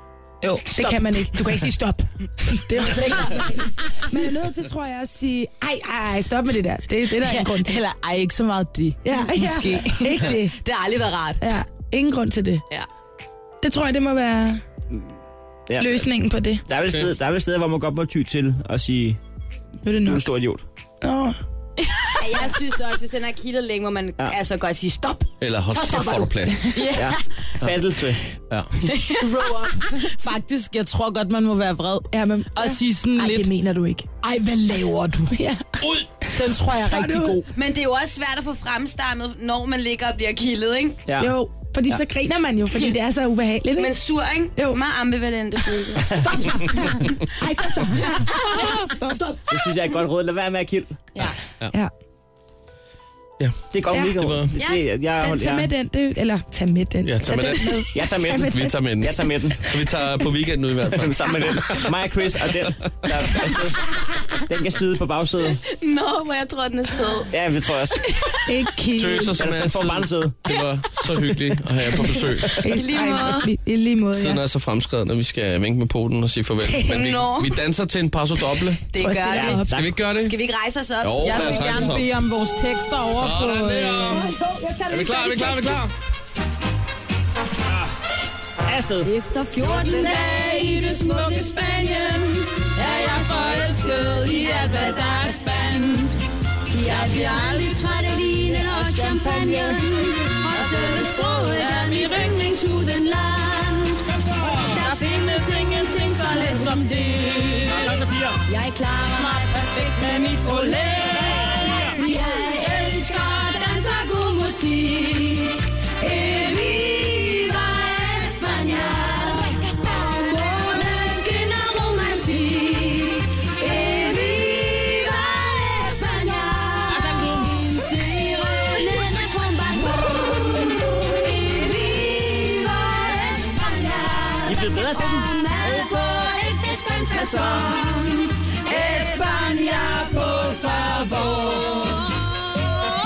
Jo, stop. Det kan man ikke. Du kan ikke sige stop. det er jo ikke. Altså- Man er nødt til, tror jeg, at sige, ej, ej, ej, stop med det der. Det, det er der ja, Ja, en grund til. Eller ej, ikke så meget det. Ja, ja, Måske. ikke det. Det har aldrig været rart. Ja, ingen grund til det. Ja. Det tror jeg, det må være Ja. løsningen på det. Der er vel okay. sted, der er vel steder, hvor man godt må ty til at sige, nu er det du er en stor idiot. Åh. Ja, jeg synes også, hvis den har kildet længe, må man ja. altså godt sige stop. Eller hold Så kæft, stopper får du du. plads. Ja. Fattelse. Ja. Grow up. Faktisk, jeg tror godt, man må være vred. Ja, men, og sige sådan Ej, lidt... det mener du ikke. Ej, hvad laver du? Ja. Ud! Den tror jeg er rigtig god. Men det er jo også svært at få fremstammet, når man ligger og bliver kildet, ikke? Ja. Jo, fordi ja. så griner man jo, fordi det er så ubehageligt, ikke? Men sur, ikke? Jo. Meget ambivalente følelser. Stop! Ej, stop, stop. stop, stop. Det synes jeg er et godt råd. Lad være med at kilde. Ja. Ja. Ja. Det går Ja. mega Det var- godt. Det, jeg, Den, tag med den, det, eller tag med den. Ja, tag med den. Jeg tager med den. Vi tager med den. Jeg tager med den. Vi tager på weekend nu i hvert fald. Sammen med den. Mig og Chris og den. Der er afsted. Den kan sidde på bagsædet. Nå, hvor jeg tror, den er sød. Ja, vi tror jeg også. Ikke kill. Tøser som Den er for altid. barnsød. Det var så hyggeligt at have jer på besøg. I lige måde. I lige måde, ja. Tiden er så fremskreden, at vi skal vinke med poten og sige farvel. Men Nå. vi, vi danser til en passo doble. Det Tror jeg, gør det er vi. op. Skal vi ikke gøre det? Skal vi ikke rejse os op? Jo, Jeg lad vil os rejse gerne os op. bede om vores tekster over på... Sådan der. øh, Er vi klar? Er vi klar? Er vi klar? Afsted. Efter 14 dage i det smukke Spanien Er jeg forelsket i alt, hvad der er spansk Jeg bliver aldrig træt af vinen og champagne Og selve sproget er mit yndlingsudenlands Der findes ingenting så let som det Jeg klarer mig perfekt med mit olé Jeg elsker at danse og god musik Eviva España Månen skinner romantik. Eviva España. En sirene er på en balkon. Eviva España. I bliver bedre til den. Og mad på ægte spansk facon. España, por favor.